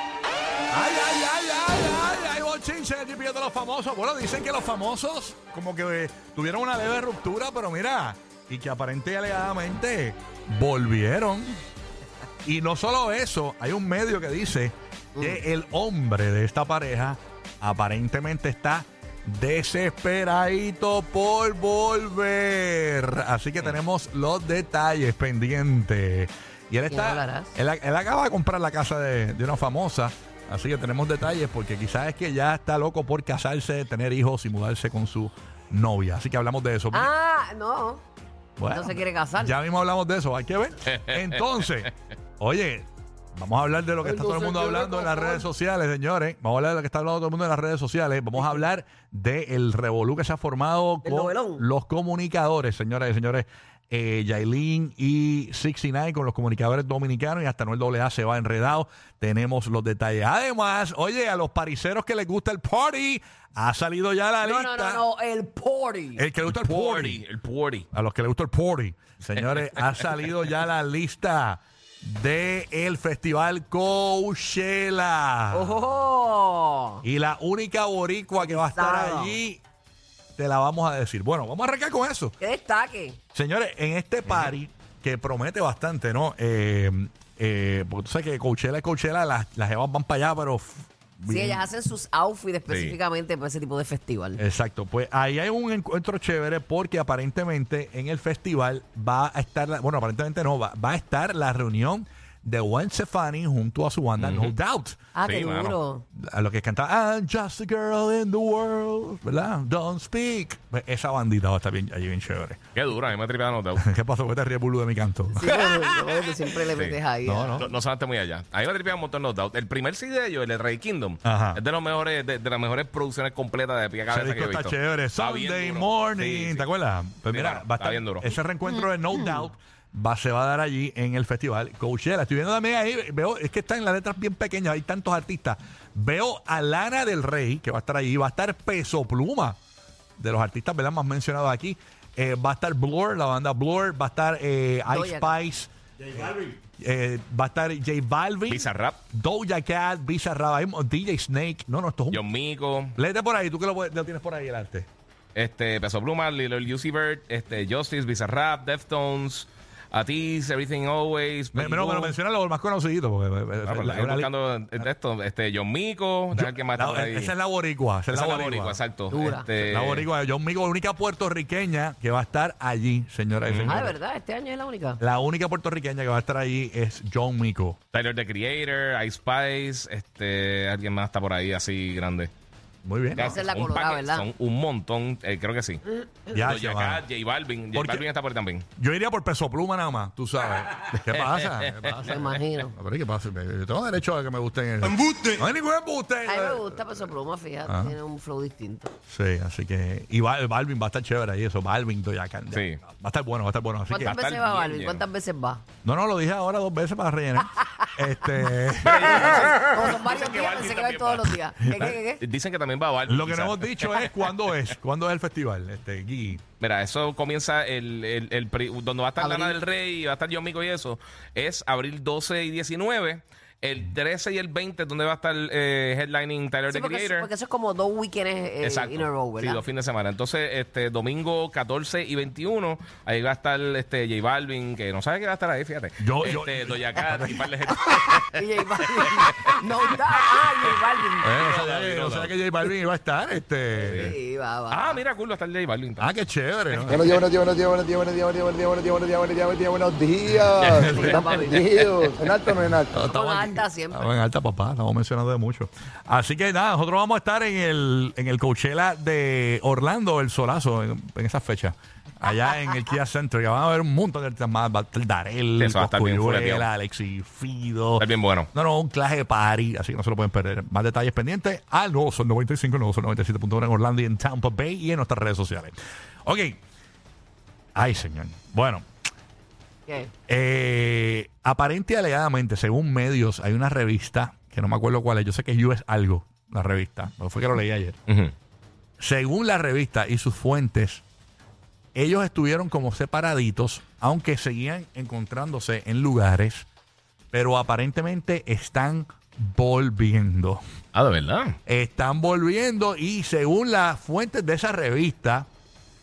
ay, ay, ay, ay, hay bochinche en el GPS de los famosos. Bueno, dicen que los famosos como que eh, tuvieron una leve ruptura, pero mira, y que aparente y alegadamente volvieron. Y no solo eso, hay un medio que dice que el hombre de esta pareja aparentemente está desesperadito por volver. Así que tenemos los detalles pendientes. Y él ¿Quién está. hablarás? Él, él acaba de comprar la casa de, de una famosa. Así que tenemos detalles porque quizás es que ya está loco por casarse, tener hijos y mudarse con su novia. Así que hablamos de eso. Ah, no. Bueno, no se quiere casar. Ya mismo hablamos de eso, hay que ver. Entonces, oye, vamos a hablar de lo que está todo el mundo hablando en las redes sociales, señores. Vamos a hablar de lo que está hablando todo el mundo en las redes sociales. Vamos a hablar del revolú que se ha formado Del con novelón. los comunicadores, señoras y señores. Eh, Yailin y 69 con los comunicadores dominicanos y hasta Noel AA se va enredado. Tenemos los detalles. Además, oye, a los pariseros que les gusta el party, ha salido ya la No, lista. no, no, no, el party. Eh. El que le gusta el party. Party, el party. A los que les gusta el party. Señores, ha salido ya la lista del el Festival Coachella. ¡Ojo! Y la única boricua que va a estar Sábado. allí, te la vamos a decir. Bueno, vamos a arrancar con eso. ¡Qué destaque! Señores, en este party que promete bastante, ¿no? Eh, eh, porque tú sabes que Coachella es Coachella, las, las jevas van para allá, pero... f- Sí, bien- ellas hacen sus outfits específicamente para ese tipo de Eh, festival. Exacto, pues ahí hay un encuentro chévere porque aparentemente en el festival va a estar, la- bueno, aparentemente no, va, va a estar la reunión de Gwen Stefani junto a su banda No Doubt. ah, sí, qué duro. mano. A lo que cantaba I'm just a girl in the world, ¿verdad? Don't speak. Pues esa bandita va a estar bien, allí bien chévere. Qué dura, a mí me tripean los dedos. ¿Qué pasó? ¿Qué te ríes, Bulu, de mi canto? Sí, bueno, bueno, tú siempre le metes ahí. Ah, No, no. No, no sonaste muy allá. A mí me tripean un montón los dedos. El primer CD de ellos, el de Ray Kingdom, Ajá. es de los mejores, de, de las mejores producciones completas de pie a Ese cabeza que disco yo he está visto. chévere. Está bien Sunday duro. morning. Sí, sí. ¿Te acuerdas? Pues Sí, mira, mano, va a está estar- bien duro. Ese reencuentro de No Mm. Doubt va, se va a dar allí en el festival Coachella. Estoy viendo también ahí, veo, es que están las letras bien pequeñas, hay tantos artistas. Veo a Lana del Rey, que va a estar allí, va a estar Peso Pluma, de los artistas ¿verdad? más mencionados aquí. Eh, va a estar Blur, la banda Blur, va a estar eh, Ice Doja Cat. Spice. eh, va a estar J Balvin, Bizarrap. Doja Cat, Bizarrap, hay un- DJ Snake. No, no, esto es un John Mico, Léete por ahí, tú que lo, puedes- lo tienes por ahí delante. este, Peso Pluma, Lil Uzi Vert, este, Justice, Bizarrap, Deftones, Atis, Everything Always. Me, me- no, me lo Pitbull. menciona los más conocidos. Porque, eh, Ah, pero la- estoy una li- buscando el texto, este, John Mico, yo- deja que más está la- por ahí. esa es la boricua. Esa, Esa es la boricua, exacto. Dura. Este, La boricua. Yo, amigo, la única puertorriqueña que va a estar allí, señora y Ah, de señores. verdad, este año es la única. La única puertorriqueña que va a estar allí es John Mico. Tyler the Creator, Ice Spice, este, alguien más está por ahí así grande. Muy bien. Esa es la Un colorada, ¿verdad? Son un montón, eh, creo que sí. Ya, Doja chaval. Cat, J Balvin, J Porque- Balvin está por ahí también. Yo iría por peso pluma nada más, tú sabes. ¿Qué pasa? ¿Qué Me pasa? imagino. A ver, ¿qué pasa? Yo tengo derecho a que me gusten. ¡Embuste! No hay ningún embuste. A mí me gusta Peso Pluma, fíjate, Ajá. tiene un flow distinto. Sí, así que. Y Bal- Balvin va a estar chévere ahí, eso. Balvin, Doja Cat. Sí. Va a estar bueno, va a estar bueno. Así que, ¿Cuántas va veces a estar va bien Balvin? lleno. ¿Cuántas veces va? No, no, lo dije ahora dos veces para rellenar. este, Como son varios Dicen que días, Balvin pensé que va también todos va. los días. ¿Qué, qué, qué, qué? Dicen que también va a Balvin. lo que no quizás. hemos dicho es cuándo es, cuándo es el festival, este, Gui. Mira, eso comienza el, el, el pri- donde va a estar Abril. Lana del Rey, va a estar John Mico y eso. Es abril 12 y 19. El 13 y el 20 es donde va a estar eh, headlining Tyler Sí, the porque, eso, Creator. porque eso es como dos weekends eh, in a row, Sí, ¿verdad? dos fines de semana. Entonces, este domingo 14 y 21, ahí va a estar este J Balvin, que no sabe que va a estar ahí, fíjate. Yo- yo- este, Doja Cat y par de gente. Y J Balvin. No, no, ah, J Balvin. Eh, no no, sabía, no, no no. sabía que J Balvin iba a estar, este. Sí, va, va. Ah, mira, cool, va a estar J Balvin. Ah, qué chévere, ¿no? Buenos días, buenos días, buenos días, buenos días, buenos días, buenos días, buenos días, buenos días, buenos días, buenos días, buenos días. Están perdidos. ¿En alto o no en alto? Estamos en alta siempre. Estamos en alta, papá, estamos mencionando de mucho. Así que nada, nosotros vamos a estar en el, en el Coachella de Orlando, el Solazo, en, en esa fecha. allá en el Kia Center. Ya van a ver un montón de artistas más. Va a estar Darel, Eso va a estar bien Coscuyuela, full, tío. Alexis Fido. Está bien bueno. No, no, un clase de party, así que no se lo pueden perder. Más detalles pendientes al nuevo Sol 95, el nuevo Sol 97.1 en Orlando y en Tampa Bay y en nuestras redes sociales. Ok. Ay, señor. Bueno, ¿Qué? eh, aparente y alegadamente, según medios, hay una revista, que no me acuerdo cuál es, yo sé que es US algo, la revista, no fue que lo leí ayer. Ujú. Según la revista y sus fuentes, ellos estuvieron como separaditos, aunque seguían encontrándose en lugares, pero aparentemente están volviendo. Ah, de verdad. Están volviendo y según las fuentes de esa revista,